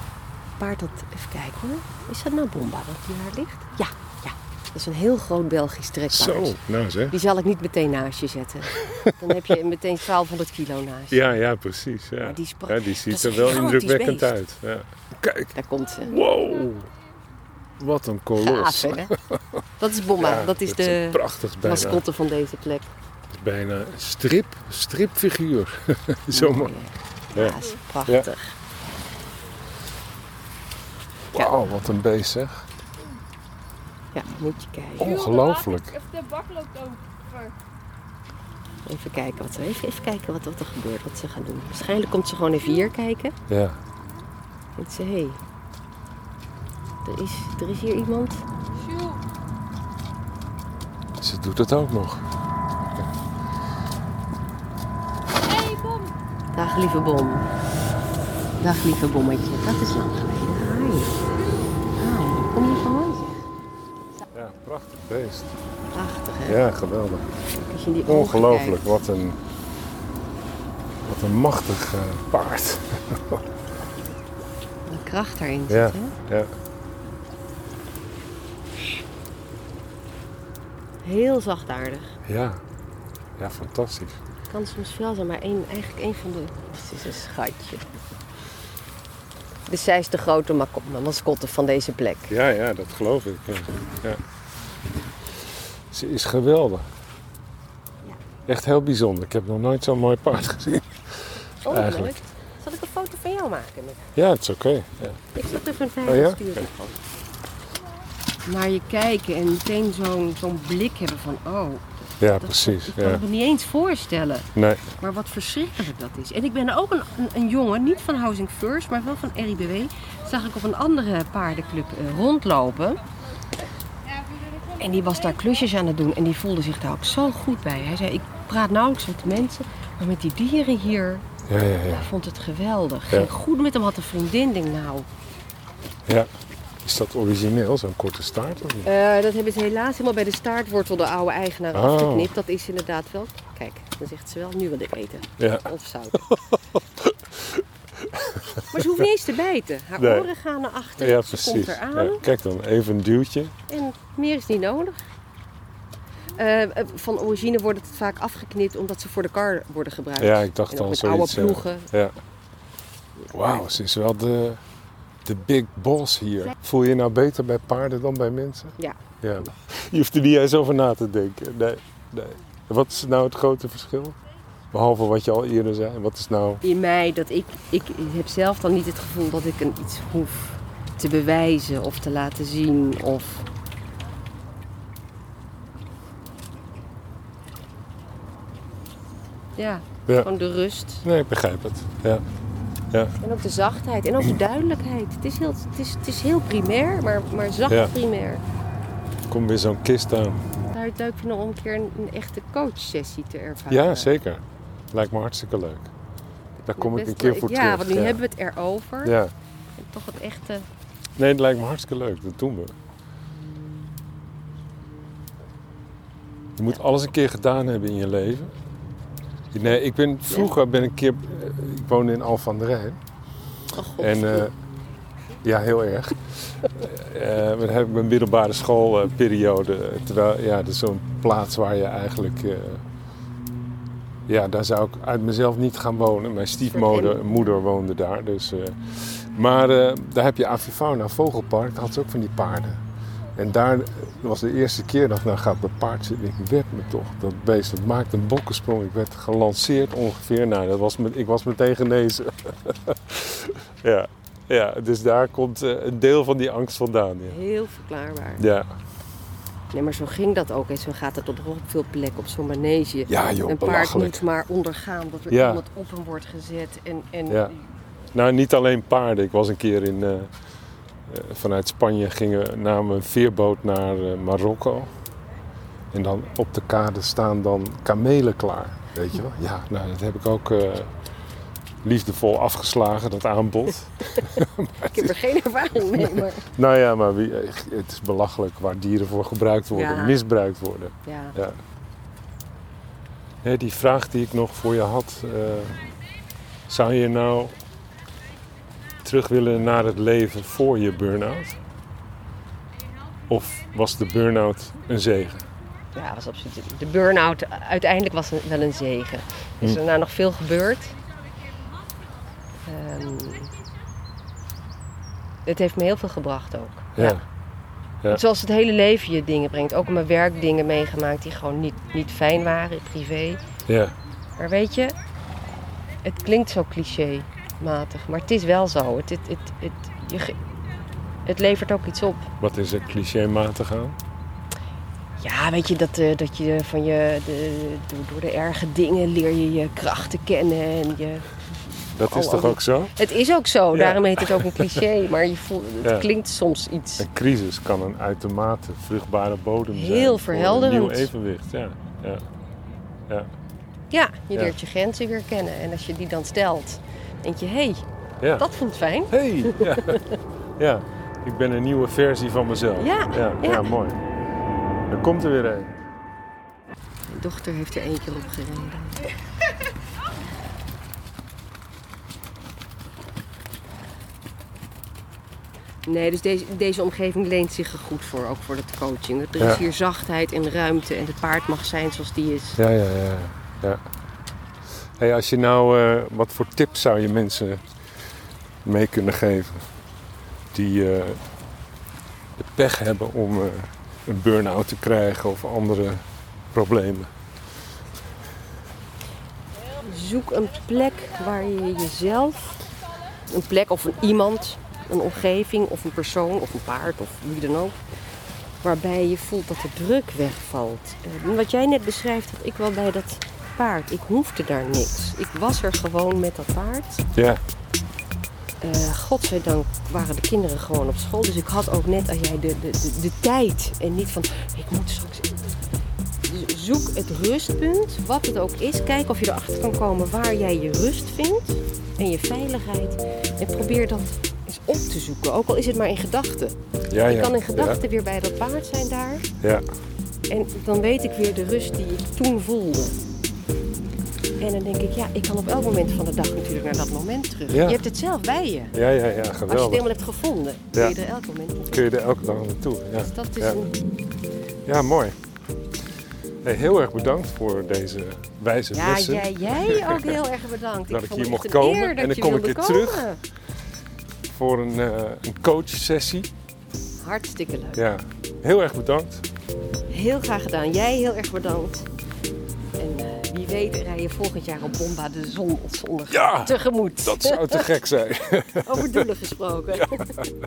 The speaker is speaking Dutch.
Paard dat, even kijken hoor. Is dat nou Bomba wat hier ligt? Ja, ja. Dat is een heel groot Belgisch trekpaard. Zo, nou zeg. Die zal ik niet meteen naast je zetten. Dan heb je meteen 1200 kilo naast je. Ja, ja, precies. Ja. Maar die is pra- Ja, die dat ziet is er een wel gigantisch indrukwekkend beest. uit. Ja. Kijk, Daar komt eh, ze. wow. Wat een Gaaf, kolos. hè? Dat is Bomba. Ja, dat is een de prachtig bijna. mascotte van deze plek. Bijna een strip, stripfiguur. Zo mooi. Ja, Ja. dat is prachtig. Ja. Wauw, wat een beest zeg. Ja, moet je kijken. Ongelooflijk. Of de bak loopt over. Even kijken wat, er- even, even kijken wat, wat er gebeurt, wat ze gaan doen. Waarschijnlijk komt ze gewoon even hier kijken. Ja. En ze, hé, hey, er, is, er is hier iemand. Sjoe. Ze doet het ook nog. Hey, bom. Dag lieve bom. Dag lieve bommetje. Dat is lang geleden. Hi. Hi. Kom je van? Ja, prachtig beest. Prachtig hè. Ja, geweldig. Als je in die ogen Ongelooflijk. kijkt. Wat een, wat een machtig eh, paard. Wat een kracht daarin zit Ja, hè. ja. Heel zachtaardig. Ja. Ja, fantastisch. Kan soms fel zijn, maar één, eigenlijk één van de... Het is een schatje. Dus zij is de grote maco- mascotte van deze plek. Ja, ja, dat geloof ik. Ja. Ja. Ze is geweldig. Echt heel bijzonder. Ik heb nog nooit zo'n mooi paard gezien. Oh, Eigenlijk. leuk. Zal ik een foto van jou maken? Ja, het is oké. Ja. Ik zat even een Oh, vijf ja? sturen. Naar je kijken en meteen zo'n zo'n blik hebben van oh, ja, precies. ik kan Ja. het me niet eens voorstellen. Nee. Maar wat verschrikkelijk dat is. En ik ben ook een, een, een jongen, niet van Housing First, maar wel van RIBW. Zag ik op een andere paardenclub eh, rondlopen. En die was daar klusjes aan het doen en die voelde zich daar ook zo goed bij. Hij zei, ik praat nauwelijks met de mensen, maar met die dieren hier, Ja, ja, ja. hij vond het geweldig. Ja. Ging goed met hem, had een vriendin, denk nou. ja. Is dat origineel, zo'n korte staart? Of niet? Eh, dat hebben ze helaas helemaal bij de staartwortel de oude eigenaar Oh. afgeknipt. Dat is inderdaad wel. Kijk, dan zegt ze wel, nu wil ik eten. Ja. Of zout. maar ze hoeft niet eens te bijten. Haar Nee. oren gaan naar achter. Ja, Ze komt precies. eraan. Ja, kijk dan, even een duwtje. En meer is niet nodig. Eh, eh, van origine wordt het vaak afgeknipt omdat ze voor de kar worden gebruikt. Ja, ik dacht en ook dan met zoiets. eh, oude ploegen. ja. Wauw, ze is wel de, de big boss hier. Voel je je nou beter bij paarden dan bij mensen? Ja. ja. Je hoeft er niet eens over na te denken. Nee, nee. Wat is nou het grote verschil? Behalve wat je al eerder zei. Wat is nou... in mij dat ik, ik heb zelf dan niet het gevoel dat ik een iets hoef te bewijzen of te laten zien of... Ja, Ja. gewoon de rust. Nee, ik begrijp het. Ja. En ook de zachtheid en ook de duidelijkheid. Het is heel, het is, het is heel primair, maar, maar zacht Ja. primair. Kom weer zo'n kist aan. Zou je het leuk vinden om een keer een, een echte coachsessie te ervaren? Ja, zeker. Lijkt me hartstikke leuk. Daar kom ik Best een keer leuk. voor ja, terug. want nu hebben we het erover. Ja. En toch het echte... Nee, het lijkt me hartstikke leuk. Dat doen we. Je moet alles een keer gedaan hebben in je leven. Nee, ik ben, vroeger ben ik een keer... eh, Ik woonde in Alphen aan de Rijn. en eh, ja, heel erg. Eh, maar dan heb ik mijn middelbare schoolperiode. terwijl, ja, dat is zo'n plaats waar je eigenlijk... eh, ja, daar zou ik uit mezelf niet gaan wonen. Mijn stiefmoeder moeder woonde daar. Dus, eh, maar eh, daar heb je Avifauna Vogelpark. Daar had ze ook van die paarden. En daar was de eerste keer dat ik nou gaat dat paard zitten. Ik werd me toch. Dat beest dat maakte een bokkensprong. Ik werd gelanceerd ongeveer. Nou, dat was met, ik was meteen genezen. ja. ja, dus daar komt eh, een deel van die angst vandaan. Ja. Heel verklaarbaar. Ja, Nee, maar zo ging dat ook. En zo gaat het op nog veel plekken op zo'n manege. ja joh, een paard belachelijk. moet maar ondergaan dat er Ja. iemand op hem wordt gezet. En, en Ja. Nou, niet alleen paarden. Ik was een keer in, eh, eh, vanuit Spanje gingen, we- namen we een veerboot naar eh, Marokko. En dan op de kade staan dan kamelen klaar. Weet je wel? Ja, nou, dat heb ik ook eh, liefdevol afgeslagen, dat aanbod. ik heb er geen ervaring mee. Maar... nou ja, maar wie, eh, het is belachelijk waar dieren voor gebruikt worden, Ja. misbruikt worden. Ja. Ja. Hé, die vraag die ik nog voor je had. eh, zou je nou terug willen naar het leven voor je burn-out? Of was de burn-out een zegen? ja, was absoluut. De burn-out eh, uiteindelijk was een- wel een zegen. Hm. Is er daarna nog veel gebeurd? Ehm, het heeft me heel veel gebracht ook. Ja. Ja. Zoals het hele leven je dingen brengt. Ook in mijn werk dingen meegemaakt die gewoon niet, niet fijn waren, privé. ja. Maar weet je, het klinkt zo clichématig, maar het is wel zo. Het, het, het, het, je ge- het levert ook iets op. Wat is er clichématig aan? Ja, weet je, dat, eh, dat je van je, de, door- door de erge dingen leer je je krachten kennen. En je... Dat is Oh, toch oh. ook zo? Het is ook zo, Ja. daarom heet het ook een cliché, maar je voelt, het Ja. klinkt soms iets. Een crisis kan een uitermate vruchtbare bodem zijn. Heel voor verhelderend. Een nieuw evenwicht, ja. ja. Ja, je Ja. leert je grenzen weer kennen. En als je die dan stelt, denk je, hé, ja. dat voelt fijn. Hey! Ja. ja, ik ben een nieuwe versie van mezelf. Ja, ja, ja. ja, mooi. Er komt er weer een. Mijn dochter heeft er één keer op gereden. Nee, dus deze, deze omgeving leent zich er goed voor, ook voor dat coaching. Er is Ja. hier zachtheid en ruimte en het paard mag zijn zoals die is. Ja, ja, ja. ja. Hey, als je nou, eh, wat voor tips zou je mensen mee kunnen geven die eh, de pech hebben om eh, een burn-out te krijgen of andere problemen? Zoek een plek waar je jezelf, een plek of een iemand, een omgeving of een persoon of een paard of wie dan ook, waarbij je voelt dat de druk wegvalt. Eh, Wat jij net beschrijft, had ik wel bij dat paard. Ik hoefde daar niks. Ik was er gewoon met dat paard. Ja, Eh, godzijdank waren de kinderen gewoon op school. Dus ik had ook net als jij de, de, de, de tijd. En niet van, ik moet straks... Dus zoek het rustpunt, wat het ook is. Kijk of je erachter kan komen waar jij je rust vindt. En je veiligheid. En probeer dat eens op te zoeken. Ook al is het maar in gedachten. ja, Ik ja. kan in gedachten weer bij dat paard zijn daar. Ja, ja. En dan weet ik weer de rust die ik toen voelde. En dan denk ik, ja, ik kan op elk moment van de dag natuurlijk naar dat moment terug. Ja. Je hebt het zelf bij je. Ja, ja, ja, Als je het geweldig. helemaal hebt gevonden, Ja. kun je er elk moment op. Kun je er elke dag naartoe. Ja, Dus dat is ja. een- ja mooi. Hey, heel erg bedankt voor deze wijze Ja, lessen. jij, jij ook heel erg bedankt. Dat ik vond hier het mocht een komen eer en dat dan je kom ik wilde weer terug. komen. Voor een, eh, een coachsessie. Hartstikke leuk. Ja, heel erg bedankt. Heel graag gedaan. Jij heel erg bedankt. En eh, wie weet rij je volgend jaar op Bomba de zon of zondag Ja, tegemoet. dat zou te gek zijn. Over doelen gesproken. Ja.